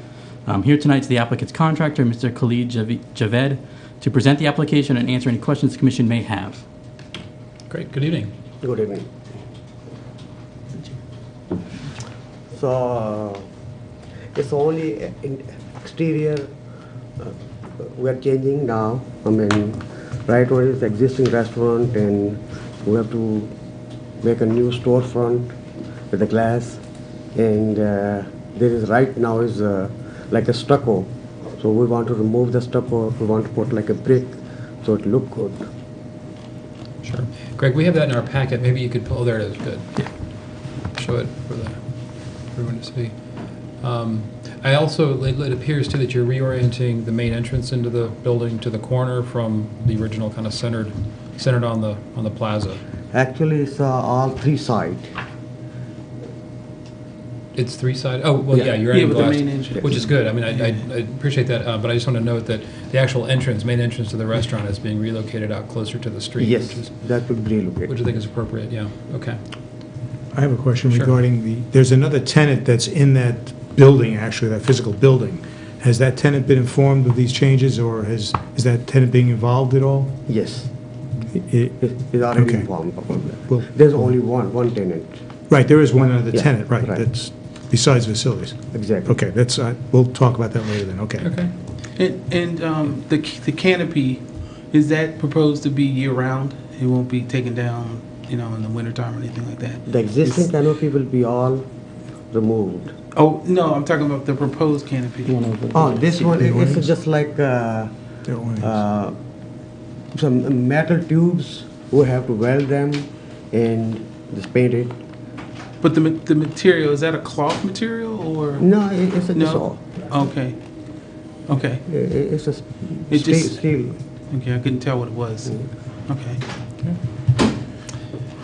Um, Here tonight is the applicant's contractor, Mr. Khalid Jav- Javed, to present the application and answer any questions the commission may have. Great, good evening. Good evening. So, uh, it's only uh, in exterior uh, we are changing now. I mean, right now it's existing restaurant and we have to make a new storefront with the glass. And uh, there is, right now is uh, like a stucco. So we want to remove the stucco, we want to put like a brick, so it look good. Sure. Greg, we have that in our packet. Maybe you could, oh, there it is, good. Show it for the, everyone to see. Um, I also, it it appears too that you're reorienting the main entrance into the building to the corner from the original kind of centered, centered on the, on the plaza. Actually, it's uh, all three side. It's three sided. Oh, well, yeah, Yeah. you're Yeah, adding with the glass, main entrance. which is good. I mean, I, I, I appreciate that, uh, but I just want to note that the actual entrance, main entrance to the restaurant, is being relocated out closer to the street. Yes, which is- that would be relocated. Which I think is appropriate. Yeah. Okay. I have a question Sure. regarding the, there's another tenant that's in that building, actually, that physical building. Has that tenant been informed of these changes, or has, is that tenant being involved at all? Yes, It- it is already Okay. informed about that. Well- There's only one, one tenant, Right, there is one other Yeah, tenant, right, right. that's besides facilities. exactly. Okay, that's, uh, we'll talk about that later then, okay. Okay. And, And um, the the canopy, is that proposed to be year-round? It won't be taken down, you know, in the wintertime or anything like that? The existing canopy will be all removed. Oh, no, I'm talking about the proposed canopy. Oh, this one, it- it's Warnings? just like uh, There are warnings. uh, some metal tubes, we have to weld them and just paint it. But the ma- the material, is that a cloth material or? No, Oh. it- it's a, it's all, No? Okay. Okay, i- i- it's a s- It steel, just- steel. okay, I couldn't tell what it was. Okay.